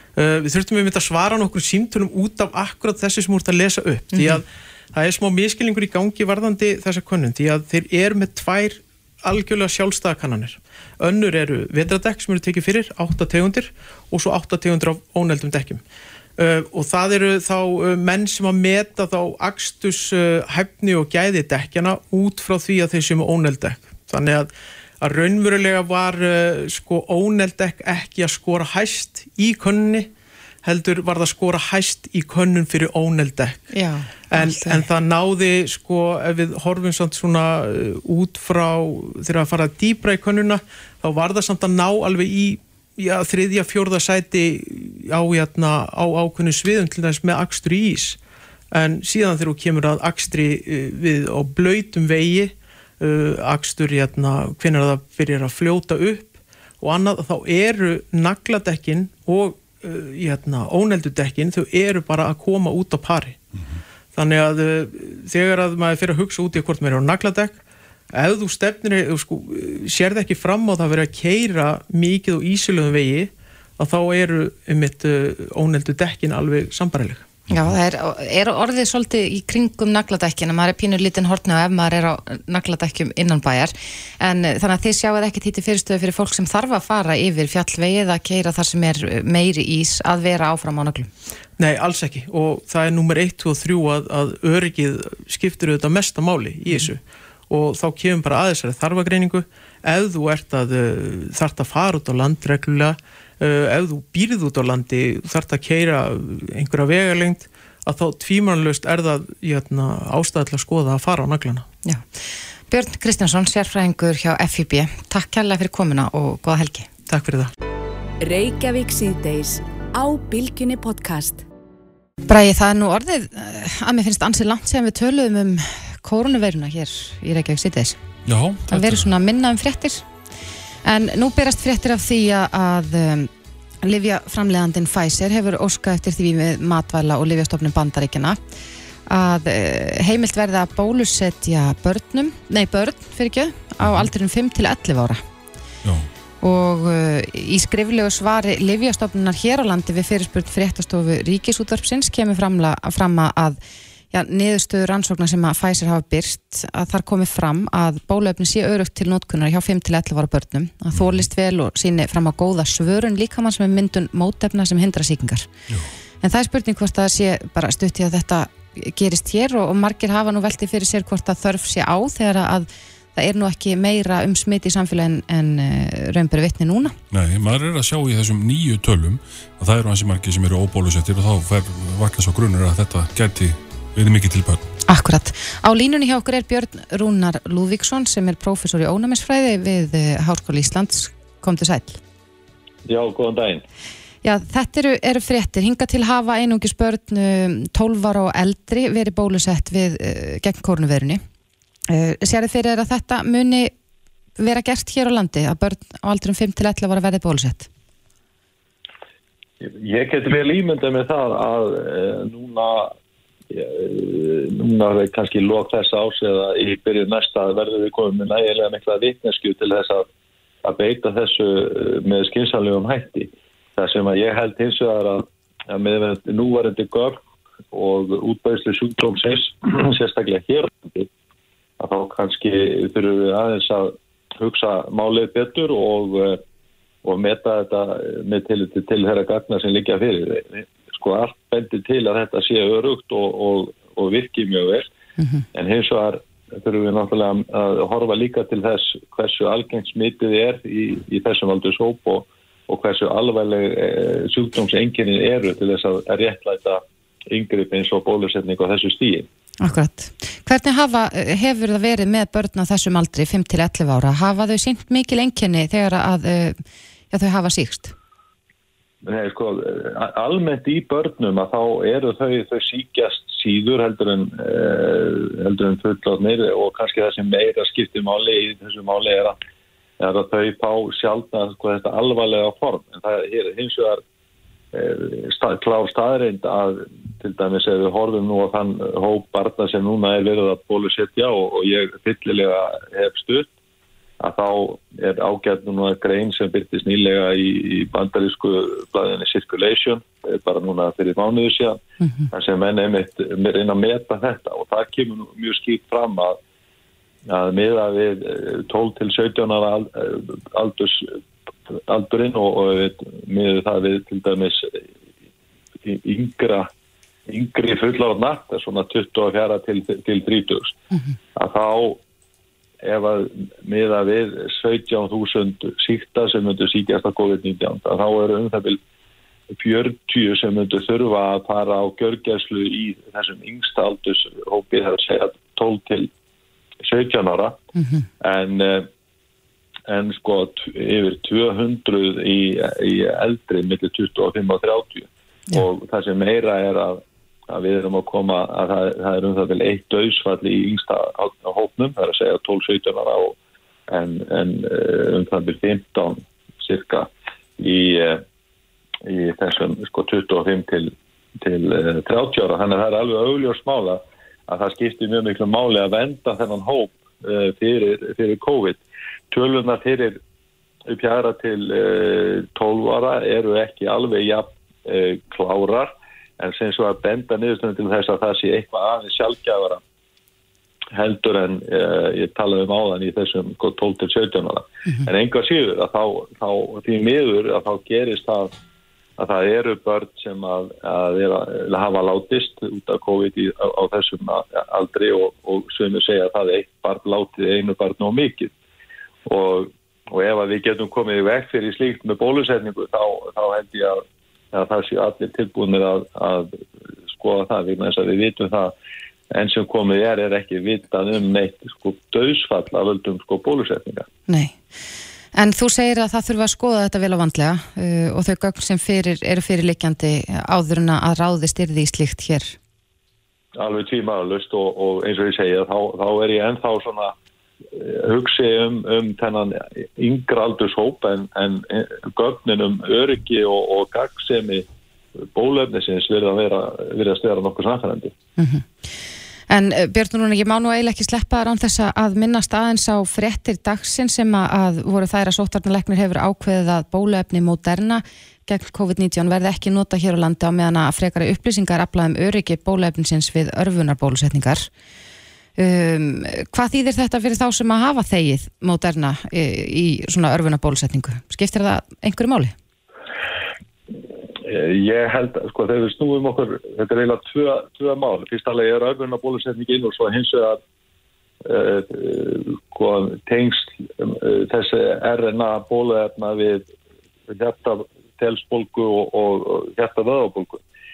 Uh, við þurftum við myndi að svara nokkur símtölum út af akkurat þessi sem úr þetta að lesa upp mm -hmm. því að það er smá miskilningur í gangi varðandi þessa könnun því að þeir eru með tvær algjörlega sjálfstæðakannanir. Önnur eru vetradekk sem eru tekið fyrir, 8 tegundir og svo 8 tegundir af óneldum dekkjum. Uh, og það eru þá uh, menn sem að meta þá axtus uh, og gæði dekkjana út frá því að þeir sem er óneldekk þannig að, að raunverulega var uh, sko óneldekk ekki að skora hæst í könni heldur var það að skora hæst í könnun fyrir óneldekk en, en það náði sko ef við horfum svona uh, út frá þegar að fara dýbra í könnuna þá var það samt að ná alveg í já, þriðja, fjórða sæti á, jæna, á ákveðinu sviðum til þess með akstur í ís. En síðan þegar þú kemur að akstri uh, við á blöytum vegi uh, akstur jæna, hvernig það byrjar að fljóta upp og annað þá eru nagladekkin og uh, jæna, óneldudekkin þau eru bara að koma út á pari mm -hmm. þannig að uh, þegar að maður fyrir að hugsa út í hvort maður er á nagladekk ef þú stefnir, þú sko, sérð ekki fram á það að vera að keira mikið og ísilöðum vegi að þá eru um mitt óneldu dekkin alveg sambarileg. Já, það er, er orðið svolítið í kringum nagladekkin að maður er pínur lítinn hortna ef maður er á nagladekkjum innan bæjar. En uh, þannig að þið sjáu ekki títi fyrirstöðu fyrir fólk sem þarf að fara yfir fjallvegið að keira þar sem er meiri ís að vera áfram á naglum. Nei, alls ekki. Og það er nummer 1 og 3 að, að öryggið skiptir auðvitað mesta máli í þessu. Mm og þá kemur bara aðeins að þarfagreiningu. Ef þú ert að uh, þart að fara út á land reglulega uh, ef þú býrð út á landi þart að keira einhverja vegalengt að þá tvímanlust er það hérna, ástæðilega að skoða að fara á naglana Já. Björn Kristjánsson, sérfræðingur hjá FIB Takk kærlega fyrir komina og goða helgi Takk fyrir það Reykjavík síðdeis á Bilginni podcast Bræði það er nú orðið uh, að mér finnst ansið langt sem við töluðum um koronaviruna hér í Reykjavík sýtis. Já. Það verður svona minna um fréttir. En nú berast fréttir af því að um, Livja framlegandin Pfizer hefur óskað eftir því við matvæla og Livjastofnum bandaríkjana að uh, heimilt verða að bólusetja börnum, nei börn fyrir ekki, á mhm. aldrinum 5 til 11 ára. Já. Og uh, í skriflegu svari Livjastofnunar hér á landi við fyrirspurt fréttastofu Ríkisútvarpsins kemur fram að já, niðurstöður rannsóknar sem að Pfizer hafa byrst að þar komi fram að bólöfni sé örugt til nótkunnar hjá 5-11 ára börnum að mhm. þólist vel og síni fram að góða svörun líka mann sem er myndun mótefna sem hindra síkingar Jú. en það er spurning hvort það sé bara stutti að þetta gerist hér og, og margir hafa nú velti fyrir sér hvort að þörf sé á þegar að það er nú ekki meira um smitt í samfélagin en uh, raunberi vittni núna Nei, maður er að sjá í þessum nýju tölum að það eru hansi margir sem eru óbólusettir og þá vakna svo grunur að þetta geti við erum mikið til börn. Akkurat. Á línunni hjá okkur er Björn Rúnar Lúvíksson sem er prófessor í ónæmisfræði við eh, Háskóli Íslands. Kom til sæl. Já, góðan daginn. Já, þetta eru, eru fréttir. Hinga til hafa einungis börn 12 ára og eldri verið bólusett við uh, gegn kórnuverunni. Uh, Sér þið fyrir að þetta muni vera gert hér á landi að börn á aldrum 5-11 var að verði bólusett? Ég get vel ímyndað með það að uh, núna Eh, núna er það kannski lók þess ás eða í byrju næsta verður við komið með nægilega mikla vitnesku til þess að, að beita þessu eh, með skynsallegum hætti. Það sem að ég held hins vegar að, að með núvarendi görg og útbæðslu sjúkdómsins sérstaklega hér að þá kannski þurfum við aðeins að hugsa málið betur og, uh, og meta þetta með til, til, þeirra gagna sem liggja fyrir. Sko allt bendir til að þetta sé örugt og, og, og virki mjög vel en hins vegar þurfum við náttúrulega að horfa líka til þess hversu algengt smitið er í, í þessum aldurshóp og, og hversu alvegleg e, sjúkdómsenginni eru til þess að réttlæta yngripp eins og bólusetning á þessu stíi. Akkurat. Hvernig hafa, hefur það verið með börn á þessum aldri 5-11 ára? Hafa þau sínt mikil enginni þegar að uh, já, þau hafa síkst? Nei, sko, almennt í börnum að þá eru þau, þau síkjast síður heldur en, uh, heldur en fullotnir og kannski það sem meira skiptir máli í þessu máli er að, er að þau fá sjálfna sko, þetta alvarlega form. En það er hins vegar uh, stað, klár staðreind að til dæmis ef við horfum nú á þann hóp barna sem núna er verið að bólusetja og, og ég fyllilega hef stutt að þá er ágætt núna grein sem byrtist nýlega í, í bandarísku blæðinni Circulation bara núna fyrir mánuðu síðan mm -hmm. þar sem menn einmitt reyna að meta þetta og það kemur mjög skýrt fram að, að miða við 12 til 17 aldurs aldurinn og, og miða það við til dæmis yngra yngri fulláð natt, svona 24 til, til 30 mm -hmm. að þá ef að miða við 17.000 síkta sem myndur síkjast að COVID-19 þá eru um það vil 40 sem myndur þurfa að fara á görgjæslu í þessum yngsta aldurshópi það er að segja 12 til 17 ára mm -hmm. en, eh, en sko yfir 200 í, í eldri millir 25 og 30 ja. og það sem meira er að að við erum að koma að það, það er um það vel eitt döðsfall í yngsta hópnum, það er að segja 12-17 ára en, en eh, um það vel 15 cirka í, eh, í þessum sko 25 til, til 30 eh, ára, þannig að það er alveg augljósmála að það skiptir mjög miklu máli að venda þennan hóp fyrir, fyrir COVID. Tölvuna fyrir uppjæra til 12 ára eru ekki alveg jafn klárar en sem svo að benda niðurstunum til þess að það sé eitthvað aðeins sjálfgjafara heldur en uh, ég talaði um áðan í þessum 12-17 ára. Mm -hmm. En enga síður að þá, þá því miður að þá gerist það að það eru börn sem að, að, að hafa látist út af COVID í, á, á þessum aldri og, og sem við segja að það er eitt barn látið einu barn og mikið og, og ef að við getum komið í vekk fyrir slíkt með bólusetningu þá, þá held ég að að það séu allir tilbúinir að, að skoða það vegna þess að við vitum það enn sem komið er er ekki vitað um neitt sko döðsfall af öllum sko bólusetninga. Nei, en þú segir að það þurfa að skoða þetta vel á vandlega uh, og þau gögn sem fyrir, eru fyrirlikjandi áður en að ráðist er því slíkt hér? Alveg tímaðalust og, og eins og ég segja þá, þá er ég ennþá svona hugsi um, um þennan yngra aldurshóp en, en gögnin um öryggi og, og gagsemi bólöfnisins verða að vera, vera nokkuð samfærandi. Mm -hmm. En eh, Björn, núna ég má nú eiginlega ekki sleppa rán þess að minnast aðeins á frettir dagsin sem að voru þær að sóttarnalegnir hefur ákveðið að bólöfni Moderna gegn COVID-19 verði ekki nota hér á landi á meðan að frekari upplýsingar aflaðum öryggi bólöfninsins við örfunarbólusetningar. Um, hvað þýðir þetta fyrir þá sem að hafa þegið móterna í, í svona örfuna bólusetningu? Skiptir það einhverju máli? Eh, ég held, sko, þegar við snúum okkur þetta er eiginlega tvö, tvö mál fyrst alveg er örfuna bólusetningin og svo hins vegar uh, tengsl um, þessi RNA bóluefna við hjarta telsbólgu og, hjarta vöðabólgu